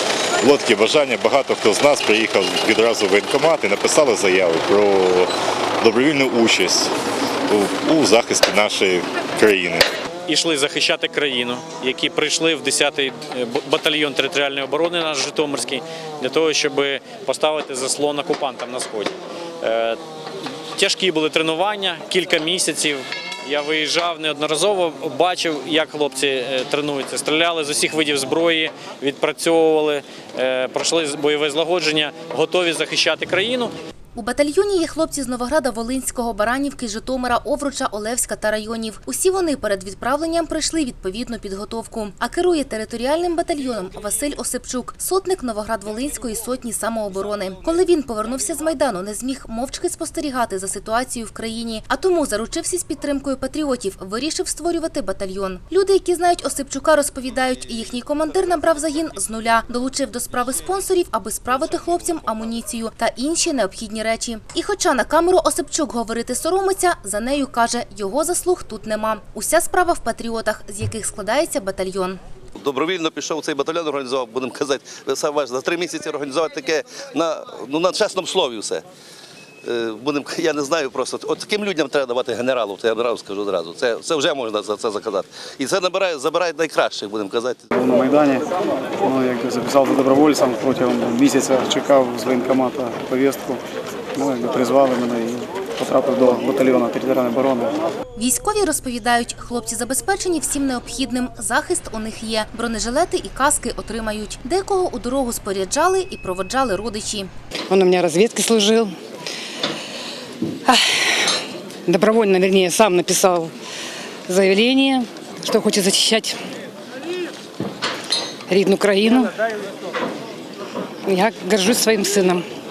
Таке бажання, багато хто з нас приїхав відразу в воєнкомат і написали заяву про добровільну участь у, захисті нашої країни. Ішли захищати країну, які прийшли в 10-й батальйон територіальної оборони наш Житомирський для того, щоб поставити заслон окупантам на сході. Е, Тяжкі були тренування, кілька місяців. Я виїжджав неодноразово, бачив, як хлопці е, тренуються. Стріляли з усіх видів зброї, відпрацьовували, е, пройшли бойове злагодження, готові захищати країну. У батальйоні є хлопці з Новограда, Волинського, Баранівки, Житомира, Овруча, Олевська та районів. Усі вони перед відправленням пройшли відповідну підготовку. А керує територіальним батальйоном Василь Осипчук, сотник Новоград-Волинської сотні самооборони. Коли він повернувся з майдану, не зміг мовчки спостерігати за ситуацією в країні, а тому заручився з підтримкою патріотів, вирішив створювати батальйон. Люди, які знають Осипчука, розповідають, їхній командир набрав загін з нуля, долучив до справи спонсорів, аби справити хлопцям амуніцію та інші необхідні речі. І хоча на камеру Осипчук говорити соромиться, за нею каже, його заслуг тут нема. Уся справа в патріотах, з яких складається батальйон. Добровільно пішов цей батальйон, організував, будемо казати, сам ваш за три місяці організувати таке на, ну, на чесному слові все. Е, Будем, я не знаю просто. От таким людям треба давати генералу, то я одразу скажу одразу. Це, це вже можна за це заказати. І це набирає, забирає найкращих, будемо казати. На Майдані, ну, якби записався добровольцем, протягом місяця чекав з воєнкомата повістку. Ну, якби призвали мене і потрапив до батальйону територіальної оборони. Військові розповідають, хлопці забезпечені всім необхідним. Захист у них є. Бронежилети і каски отримають. Декого у дорогу споряджали і проводжали родичі. Он у меня в разведке служил. Ах, Добровольно, вернее, сам написал заявление, что хочет защищать рідну країну. Я горжусь своїм сином.